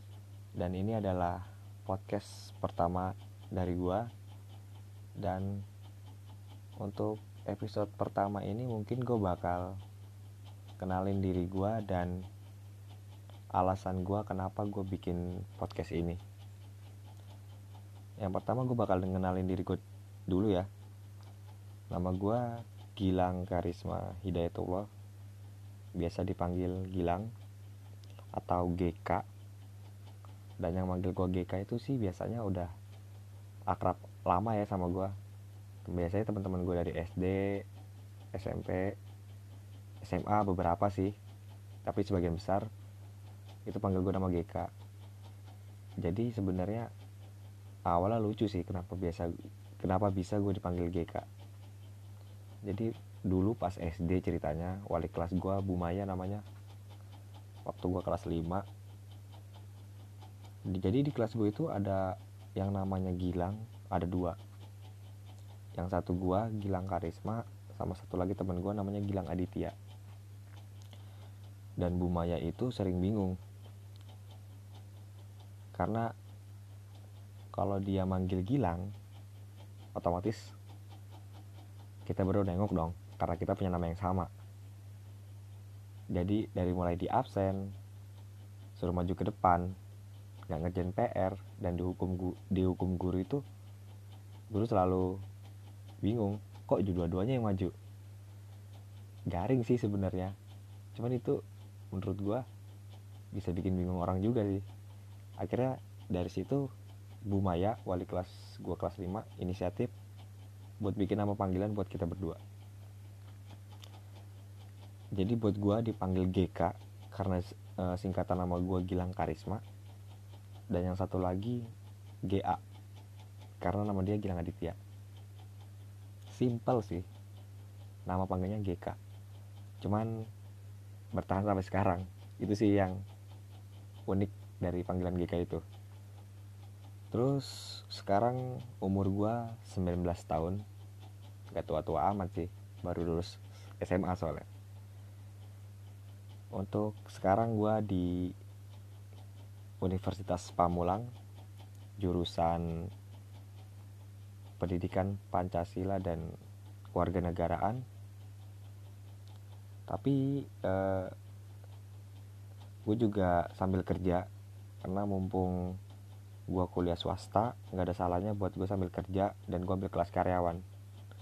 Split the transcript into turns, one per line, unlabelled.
Dan ini adalah podcast pertama dari gue. Dan untuk episode pertama ini mungkin gue bakal kenalin diri gue dan alasan gue kenapa gue bikin podcast ini. Yang pertama gue bakal kenalin diri gue dulu ya. Nama gue Gilang Karisma Hidayatullah biasa dipanggil Gilang atau GK dan yang manggil gue GK itu sih biasanya udah akrab lama ya sama gue biasanya teman-teman gue dari SD SMP SMA beberapa sih. Tapi sebagian besar itu panggil gue nama GK jadi sebenarnya awalnya lucu sih kenapa biasa kenapa bisa gue dipanggil GK jadi dulu pas SD ceritanya wali kelas gue Bu Maya namanya. Waktu gue kelas 5 jadi di kelas gue itu ada yang namanya Gilang ada dua. Yang satu gue Gilang Karisma sama satu lagi teman gue namanya Gilang Aditya. Dan Bu Maya itu sering bingung. Karena kalau dia manggil Gilang otomatis kita baru nengok dong karena kita punya nama yang sama. Jadi dari mulai di absen suruh maju ke depan nggak ngerjain PR dan dihukum dihukum guru itu guru selalu bingung kok dua-duanya yang maju? Garing sih sebenarnya. Cuman itu menurut gua bisa bikin bingung orang juga sih. Akhirnya dari situ Bu Maya wali kelas gua kelas 5 inisiatif buat bikin nama panggilan buat kita berdua jadi buat gue dipanggil GK karena uh, singkatan nama gue Gilang Karisma. Dan yang satu lagi GA karena nama dia Gilang Aditya. Simple sih nama panggilnya GK cuman bertahan sampai sekarang. Itu sih yang unik dari panggilan GK itu. Terus sekarang umur gue 19 tahun. Gak tua-tua amat sih baru lulus SMA soalnya untuk sekarang gue di Universitas Pamulang jurusan pendidikan Pancasila dan warga negaraan tapi eh, gue juga sambil kerja karena mumpung gue kuliah swasta nggak ada salahnya buat gue sambil kerja dan gue ambil kelas karyawan.